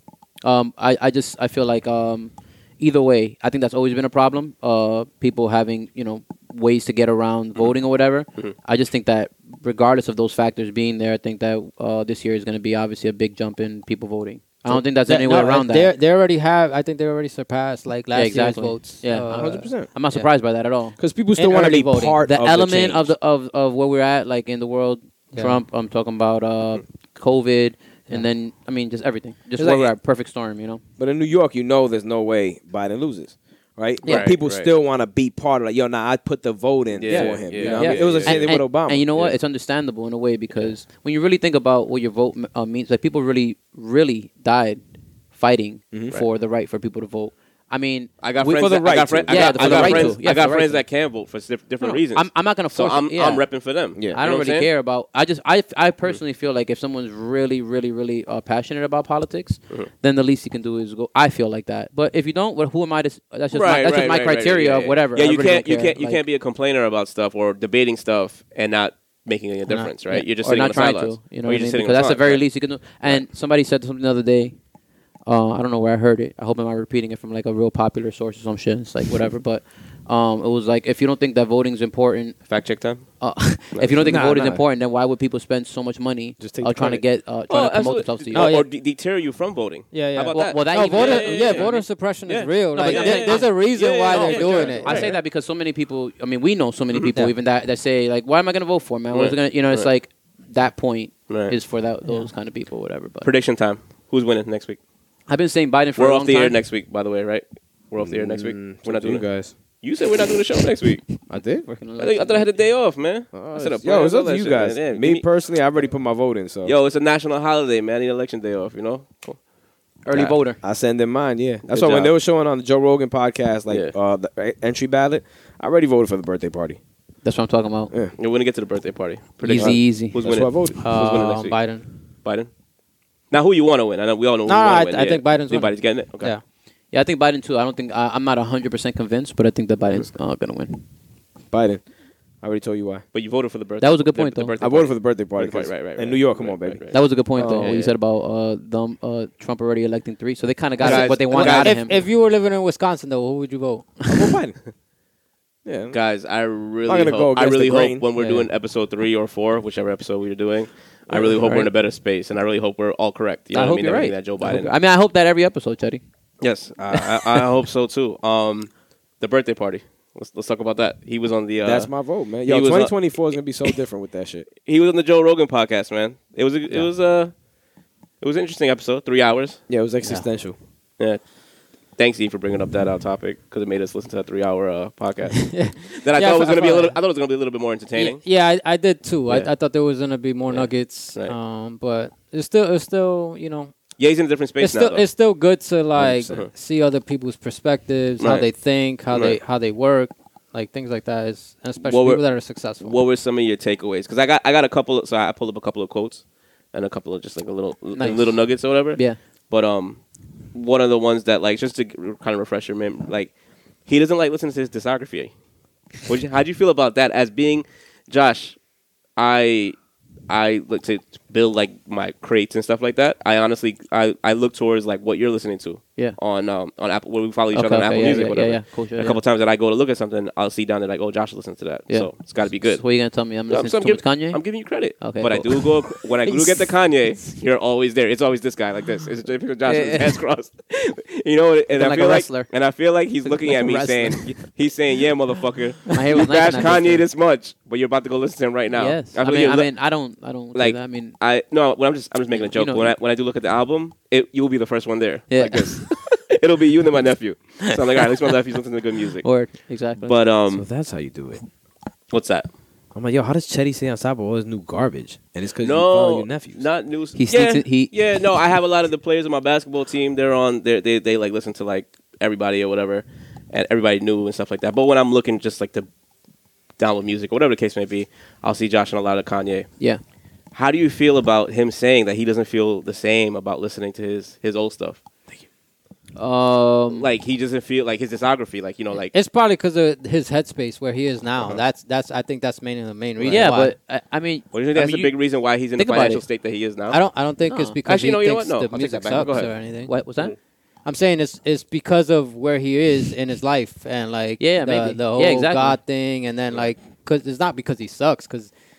Um, I, I just I feel like um, either way, I think that's always been a problem. Uh, people having you know ways to get around Mm-hmm. voting or whatever. I just think that regardless of those factors being there, I think that uh, this year is going to be obviously a big jump in people voting. I don't think that's That- any way uh, no, around they that. They already have. I think they already surpassed like last yeah, exactly. year's votes. Yeah, Uh, 100%. I'm yeah. not surprised by that at all. Because people still and want to early be voting. part the of element the of the of of where we're at, like in the world. Yeah. Trump. I'm talking about uh, COVID, and then I mean just everything. Just It's where like- we're at, perfect storm. You know. But in New York, you know there's no way Biden loses, right? Yeah. But people Right, right. still want to be part of like, yo, nah, I put the vote in Yeah, for him. yeah, you know, yeah, what I mean? it was the yeah, same thing with Obama. and you know what? Yeah. It's understandable in a way because when you really think about what your vote uh, means, like people really, really died fighting for the right for people to vote. I mean, I got we- friends. for the that, I got right friend- to. I Yeah, got, for I the got right friends. to. Yeah, I for got the right friends to. that can vote for diff- different No, reasons. I'm, I'm not gonna so force. I'm it. Yeah. I'm repping for them. Yeah. You I know don't what really I'm saying? Mm-hmm. care about. I just I I personally feel like if someone's really really really uh, passionate about politics, Mm-hmm. then the least you can do is go. I feel like that. But if you don't, well, who am I to? s- That's just my, Right, that's right, just my right, right, criteria yeah, of yeah. whatever. Yeah, I you really can't don't you care. can't you Like, can't be a complainer about stuff or debating stuff and not making a or not- difference, right? yeah, You're just or sitting not on the trying sidelines. to. You Or know what you're I mean? just sitting Because on that's the very sidelines, least you can do. And somebody said something the other day. Uh, I don't know where I heard it. I hope I'm not repeating it from like a real popular source or some shit. It's like whatever, but um, it was like if you don't think that voting's important, right? Fact check time. uh, if you don't think Nah, voting's nah. important, then why would people spend so much money Just take uh, the trying to get uh, trying to promote themselves to you? Or, yeah. or de- deter you from voting. Yeah, yeah. How about Well- that? well, that No, even- voter, Yeah, yeah, yeah, yeah, voter yeah. suppression Yeah. is real. No, like, but there- yeah, there's yeah. a reason Yeah, yeah, why yeah, they're yeah, doing yeah. it. I say that because so many people. I mean, we know so many people Yeah. even that that say like, "Why am I going to vote for him? I was Mm-hmm. Right. going to," you know. It's Right. like that point Right. is for that those kind of people, whatever. But Prediction time. Who's winning next week? I've been saying Biden for We're a off long the air time. next week, by the way, right? We're off the air next week. Mm, We're not doing it. guys. You said we're not doing the show next week. I did. I, think, I thought I had a day off, man. I said, Yo, it's up to you guys. Me Me personally, I already put my vote in, so Yo, it's a national holiday, man. I need election day off, you know? Cool. early Yeah. voter. I send in mine. Yeah, that's Good why when job. they were showing on the Joe Rogan podcast, like Yeah. uh, the uh, entry ballot, I already voted for the birthday party. That's what I'm talking about. Yeah. Yo, We're going to get to the birthday party. Easy, easy. Who's That's winning? why Uh, I voted. Who's winning next Um, week? Biden. Biden. Now, who you want to win? I know we all know. No, no, who you wanna I- win. I think Biden's winning. Everybody's getting it. Okay. Yeah. Yeah, I think Biden too. I don't think I I'm not 100 percent convinced, but I think that Biden's uh, gonna win. Biden. I already told you why. But you voted for the birthday. That was a good the- point, the though. birthday I party. voted for the birthday party. Right, 'cause- right, right, In right, New York, right, come on, right, baby. right. That was a good point, though. Oh, What you yeah. said about uh, them, uh, Trump already electing three, so they kind of got Guys, what they wanted guys, out of if, him. if you were living in Wisconsin, though, who would you vote? I vote Biden. Yeah. Guys, I I'm really gonna go hope, I against really the hope grain. when we're Yeah. doing episode three or four, whichever episode we are doing, I really hope we're in a better space, and I really hope we're all correct. You know I what hope I mean? you're right. Everything That Joe I hope- Biden. I mean, I hope that every episode, Chetty. yes, I, I, I hope so too. Um, the birthday party. Let's let's talk about that. He was on the. Uh, That's my vote, man. he Yo, was on- 2024 is gonna be so different with that shit. He was on the Joe Rogan podcast, man. It was a, it was a it was an interesting episode. Three hours. Yeah, it was existential. Yeah. Thanks, Eve, for bringing up that uh, topic because it made us listen to a three-hour uh, podcast yeah, that I Yeah, thought was I- I going to be a follow little. that. I thought it was going to be a little bit more entertaining. yeah, I, I did too. Yeah. I, I thought there was gonna be more Yeah. nuggets, Right. um, but it's still, it's still, you know, Yeah, he's in a different space it's now. still, though. it's still good to like 100%. see other people's perspectives, how Right. they think, how they, Right. how they work, like things like that. Is and especially What were- people that are successful. What were some of your takeaways? Because I got I got a couple. Of, so I pulled up a couple of quotes and a couple of just like a little Nice. little nuggets or whatever. Yeah. But um, one of the ones that like just to kind of refresh your memory, like he doesn't like listening to his discography. What you, how'd you feel about that as being Josh? I I look to build like my crates and stuff like that. I honestly I I look towards like what you're listening to. Yeah. on um, on Apple where we follow each Okay, other on okay, Apple yeah, Music, yeah, whatever. yeah, yeah. Cool shit, a yeah. couple times that I go to look at something, I'll see down there like, oh, Josh listened to that, Yeah. so it's got to be good. So what are you gonna tell me? I'm No, listening so to too much giv- Kanye. I'm giving you credit. Okay, but I cool. do go when I do get to Kanye, you're always there. It's always this guy like this. It's typical Josh with his hands crossed. you know, and I like a feel wrestler. like and I feel like he's looking like at a me wrestler. saying he's saying, "Yeah, motherfucker, My hair you was nice bashed when I Kanye listened. this much, but you're about to go listen to him right now." Yes. I I feel mean, you're I lo- mean, I don't, I don't. like Like, I mean, I no, when I'm just I'm just making a You joke. know. when I when I do look at the album, it you will be the first one there. Yeah. like this. it'll be you and then my nephew. So I'm like, all right, at least my nephew's listening to good music. word exactly. But so um, that's how you do it. what's that? I'm like, yo, how does Chetty stay on top of all this new garbage? And it's because you follow No, your nephews. not news. He sneaks it- he- yeah, no. I have a lot of the players on my basketball team. They're on. They're, they they like listen to like everybody or whatever, and everybody new and stuff like that. But when I'm looking just like to download music or whatever the case may be, I'll see Josh and a lot of Kanye. yeah. How do you feel about him saying that he doesn't feel the same about listening to his his old stuff? Um. Like he doesn't feel like his discography. Like you know, like It's probably because of his headspace where he is now. That's that's. I think that's mainly the main reason. Uh-huh. yeah, why. but I, I mean, what do you think I that's mean, the big reason why he's in the think about financial it. state that he is now? I don't. I don't think it's No. because Actually, he no, you know thinks what? No, I'll the take that music back. sucks Go or ahead. anything. What was Mm. that? I'm saying it's it's because of where he is in his life and like the, Yeah, maybe. the Yeah, whole exactly. God thing and then like because it's not because he sucks because